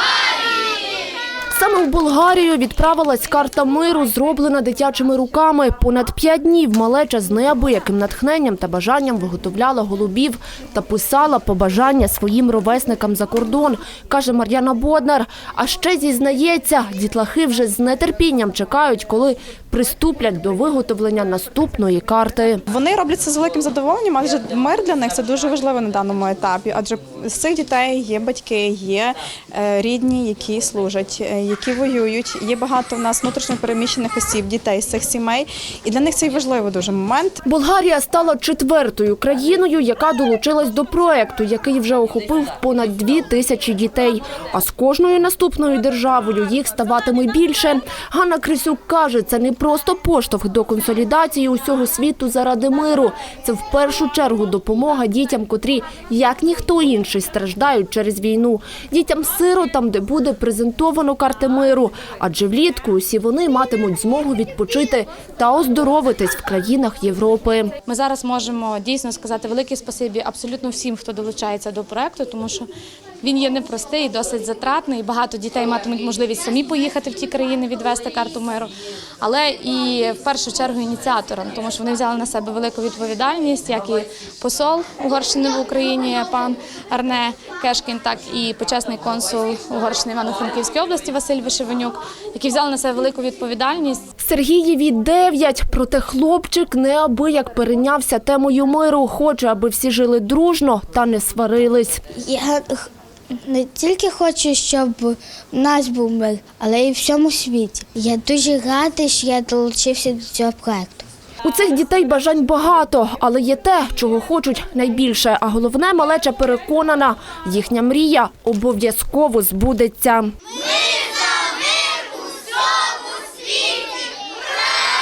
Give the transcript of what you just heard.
Саме в Болгарію відправилась карта миру, зроблена дитячими руками. Понад п'ять днів малеча з неабияким натхненням та бажанням виготовляла голубів та писала побажання своїм ровесникам за кордон, каже Мар'яна Боднар. А ще зізнається, дітлахи вже з нетерпінням чекають, коли приступлять до виготовлення наступної карти. Вони роблять це з великим задоволенням, адже мир для них це дуже важливо на даному етапі. Адже з цих дітей є батьки, є е, рідні, які служать, е, які воюють. Є багато в нас внутрішньо переміщених осіб, дітей з цих сімей. І для них це важливий дуже момент. Болгарія стала четвертою країною, яка долучилась до проекту, який вже охопив понад дві тисячі дітей. А з кожною наступною державою їх ставатиме більше. Ганна Крисюк каже, це не просто поштовх до консолідації усього світу заради миру. Це в першу чергу допомога дітям, котрі, як ніхто інший, страждають через війну. Дітям-сиротам, де буде презентовано карти миру. Адже влітку усі вони матимуть змогу відпочити та оздоровитись в країнах Європи. Ми зараз можемо дійсно сказати велике спасибі абсолютно всім, хто долучається до проекту, тому що він є непростий, досить затратний. Багато дітей матимуть можливість самі поїхати в ті країни, відвести карту миру, але і в першу чергу ініціаторам, тому що вони взяли на себе велику відповідальність, як і посол Угорщини в Україні, пан Арне Кешкін, так і почесний консул Угорщини Івано-Франківській області Василь Вишиванюк, які взяли на себе велику відповідальність. Сергієві 9, проте хлопчик неабияк перейнявся темою миру. Хоче, аби всі жили дружно та не сварились. Я не тільки хочу, щоб у нас був мир, але й в всьому світі. Я дуже радий, що я долучився до цього проекту. У цих дітей бажань багато, але є те, чого хочуть найбільше. А головне, малеча переконана, їхня мрія обов'язково збудеться.